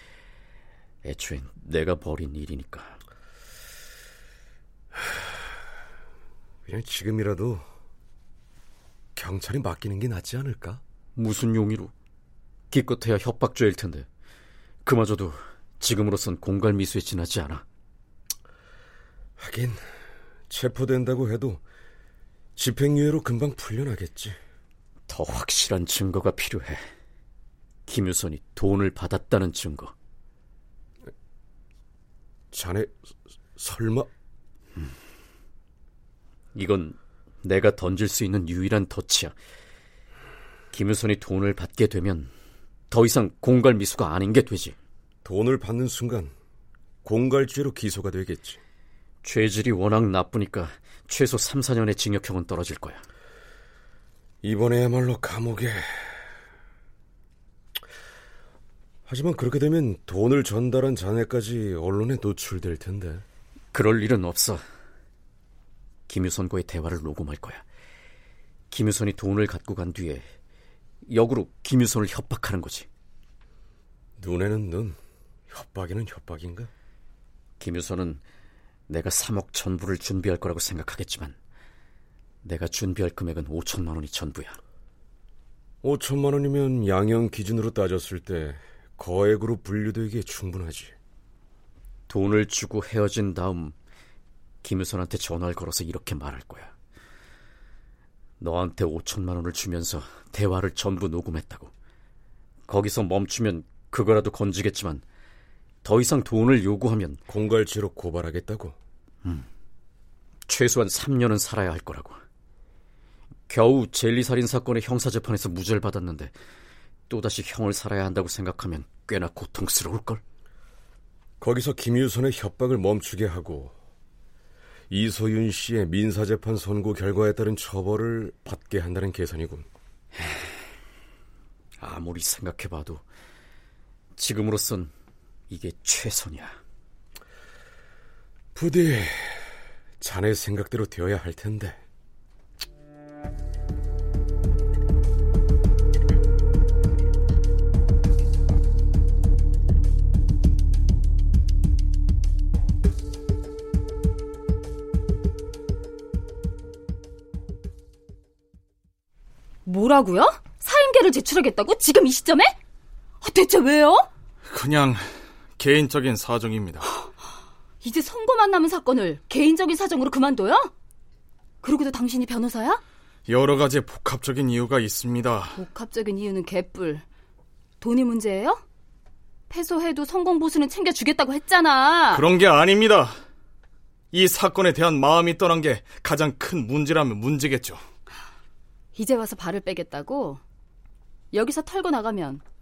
애초엔 내가 벌인 일이니까. 그냥 지금이라도 경찰이 맡기는 게 낫지 않을까? 무슨 용의로? 기껏해야 협박죄일 텐데. 그마저도 지금으로선 공갈 미수에 지나지 않아. 하긴 체포된다고 해도 집행유예로 금방 풀려나겠지. 더 확실한 증거가 필요해. 김유선이 돈을 받았다는 증거. 자네 설마 음. 이건 내가 던질 수 있는 유일한 덫이야. 김유선이 돈을 받게 되면 더 이상 공갈 미수가 아닌 게 되지. 돈을 받는 순간 공갈죄로 기소가 되겠지. 죄질이 워낙 나쁘니까 최소 3, 4년의 징역형은 떨어질 거야. 이번에야말로 감옥에. 하지만 그렇게 되면 돈을 전달한 자네까지 언론에 노출될 텐데. 그럴 일은 없어. 김유선과의 대화를 녹음할 거야. 김유선이 돈을 갖고 간 뒤에 역으로 김유선을 협박하는 거지. 눈에는 눈, 협박이는 협박인가? 김유선은 내가 3억 전부를 준비할 거라고 생각하겠지만 내가 준비할 금액은 5천만 원이 전부야. 5천만 원이면 양형 기준으로 따졌을 때 거액으로 분류되기에 충분하지. 돈을 주고 헤어진 다음 김유선한테 전화를 걸어서 이렇게 말할 거야. 너한테 5천만 원을 주면서 대화를 전부 녹음했다고. 거기서 멈추면 그거라도 건지겠지만 더 이상 돈을 요구하면 공갈죄로 고발하겠다고? 음. 최소한 3년은 살아야 할 거라고. 겨우 젤리 살인 사건의 형사 재판에서 무죄를 받았는데 또다시 형을 살아야 한다고 생각하면 꽤나 고통스러울 걸? 거기서 김유선의 협박을 멈추게 하고 이소윤 씨의 민사재판 선고 결과에 따른 처벌을 받게 한다는 계산이군. 아무리 생각해봐도 지금으로선 이게 최선이야. 부디 자네 생각대로 되어야 할 텐데. 뭐라고요? 사임계를 제출하겠다고? 지금 이 시점에? 아, 대체 왜요? 그냥 개인적인 사정입니다. 이제 선고만 남은 사건을 개인적인 사정으로 그만둬요? 그러고도 당신이 변호사야? 여러 가지 복합적인 이유가 있습니다. 복합적인 이유는 개뿔. 돈이 문제예요? 패소해도 성공 보수는 챙겨주겠다고 했잖아. 그런 게 아닙니다. 이 사건에 대한 마음이 떠난 게 가장 큰 문제라면 문제겠죠. 이제 와서 발을 빼겠다고? 여기서 털고 나가면